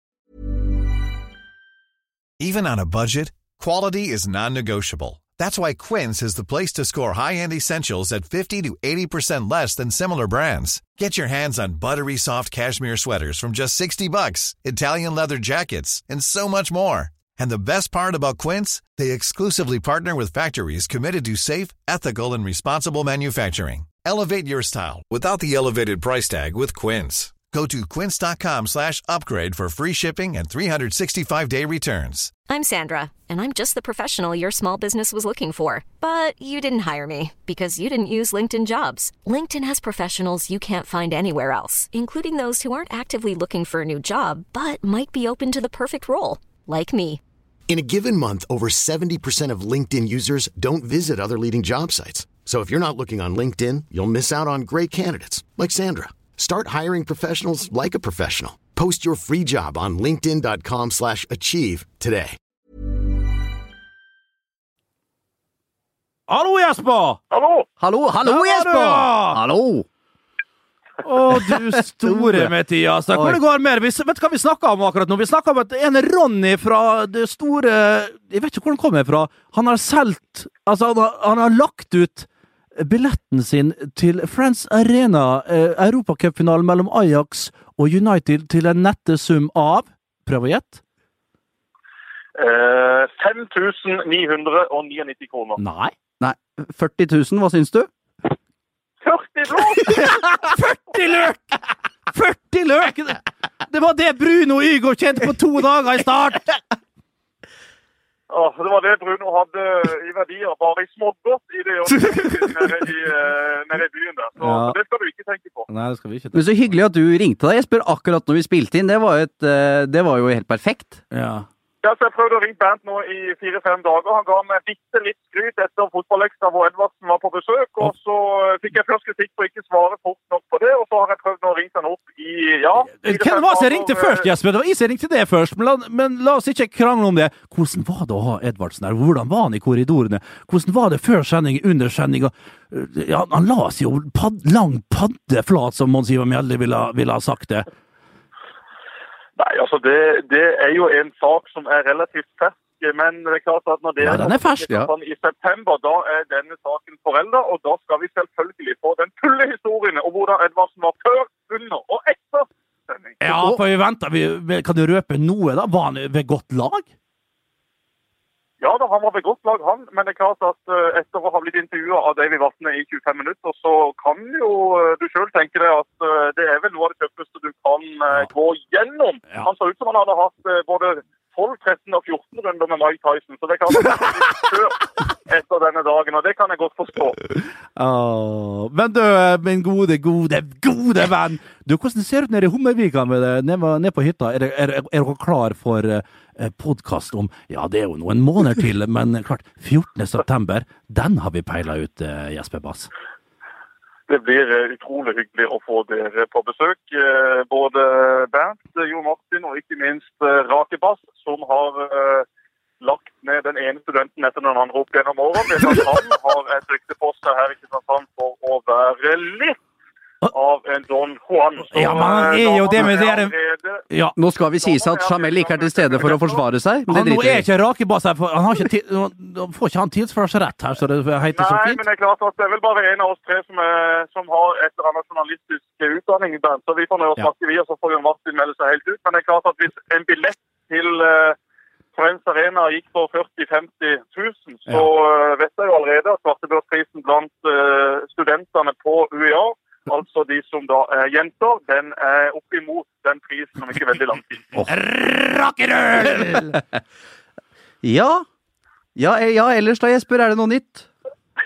Even on a budget, quality is non-negotiable. That's why Quince is the place to score high-end essentials at 50 to 80% less than similar brands. Get your hands on buttery soft cashmere sweaters from just 60 bucks, Italian leather jackets, and so much more. And the best part about Quince, they exclusively partner with factories committed to safe, ethical, and responsible manufacturing. Elevate your style without the elevated price tag with Quince. Go to quince.com slash upgrade for free shipping and 365-day returns. I'm Sandra, and I'm just the professional your small business was looking for. But you didn't hire me because you didn't use LinkedIn jobs. LinkedIn has professionals you can't find anywhere else, including those who aren't actively looking for a new job but might be open to the perfect role, like me. In a given month, over 70% of LinkedIn users don't visit other leading job sites. So if you're not looking on LinkedIn, you'll miss out on great candidates like Sandra. Start hiring professionals like a professional. Post your free job on linkedin.com/achieve slash achieve today. Hallo, Jesper! Hallo! Hallo, hallo, Der var Jesper! du! Hallo! Å, du store Mathias. Da, Hvordan går det med det? Vi s- Vet du hva vi snakka om akkurat nå? Vi snakka om at en Ronny fra det store Jeg vet ikke hvor han kommer fra. Han har solgt Altså, han har, han har lagt ut billetten sin til Friends Arena, eh, europacupfinalen mellom Ajax og United, til en nette sum av Prøv å gjette. Eh, 5999 kroner. Nei. Nei, 40 000, hva syns du? 40 blå! 40 løk! 40 løk! Det var det Bruno Ygo kjente på to dager i start! Åh, det var det Bruno hadde i verdier, bare i smågodt i det øyeblikket nede, i, eh, nede i byen der. Så Ja. det skal du ikke tenke på. Nei, det skal vi ikke Men Så hyggelig at du ringte deg, Jesper, akkurat når vi spilte inn. Det var, jo et, eh, det var jo helt perfekt. Ja. Ja, så jeg prøvde å ringe Bernt nå i fire-fem dager. Han ga meg bitte litt skryt etter fotballøkta hvor Edvardsen var på besøk. Og så eh, fikk jeg først kritikk for ikke å svare fort nok på det, og så har jeg prøvd å ringe han opp i ja, Hvem var det som ringte først, Jesper? Det var jeg som ringte deg først, men la, men la oss ikke krangle om det. Hvordan var det å ha Edvardsen her? Hvordan var han i korridorene? Hvordan var det før sending, under sending? og- eh, Ja, han la seg jo pad, lang paddeflat, som Mons Ivar Mjelde ville, ha- ville ha sagt det. Nei, altså det, det er jo en sak som er relativt fersk. Men det er klart at når dere Ja, den er fersk, ja. i september, da er denne saken forelda. Og da skal vi selvfølgelig få den fulle historien om hvordan Edvardsen var før, under og etter sending. Ja, for vi venter. Vi, kan du røpe noe, da? Var han ved godt lag? Ja da, han var ved godt lag, han. Men det er klart at eh, etter å ha blitt intervjua av Davy Vatne i 25 minutter, så kan jo eh, du sjøl tenke deg at eh, det er vel noe av det tøffeste du kan eh, gå gjennom. Ja. Han så ut som han hadde hatt eh, både 12, 13 og 14 runder med Mike Tyson. Så det kan han faktisk før etter denne dagen, og det kan jeg godt forstå. Åh, men du, eh, min gode, gode, gode venn. Du, hvordan ser det ut nede i Hummervika med det, nede, nede på hytta? Er, det- er, er dere klar for eh, podkast om Ja, det er jo noen måneder til, men klart, 14. september, den har vi peila ut, eh, Jesper Bass. Det blir eh, utrolig hyggelig å få dere på besøk. Eh, Både Bernt, eh, Jo Martin og ikke minst eh, Rake Bass, som har eh, lagt ned den ene studenten etter den andre opp gjennom årene. Det er sant, Han har et rykte på seg her i Kristiansand for å være litt av en Don Juan. Så, Ja, men han eh, er jo da det, men er det er en- allerede- Ja. Nå skal vi sies at Jamel ikke er til stede for å forsvare seg, men Han det nå er driter vi i. ikke rakebass her, for han har ikke tid, han- han får ikke han tidsførselsrett her, så det heter så Nei, men fint. det er klart at det er vel bare en av oss tre som, er, som har et eller annet journalistisk eh, utdanning. Bernt, Så vi får nå Ja. snakke vi, og så får jo Martin melde seg helt ut. Men det er klart at hvis en billett til uh, Friends Arena gikk for 40 000-50 000, så eh, vet jeg jo allerede at svartebørsprisen blant eh, studentene på UiA Altså de som da er jenter, den er oppimot den prisen om ikke veldig lang tid. Rakkerøl! Ja. Ja, eh, ja, ellers da, Jesper, er det noe nytt?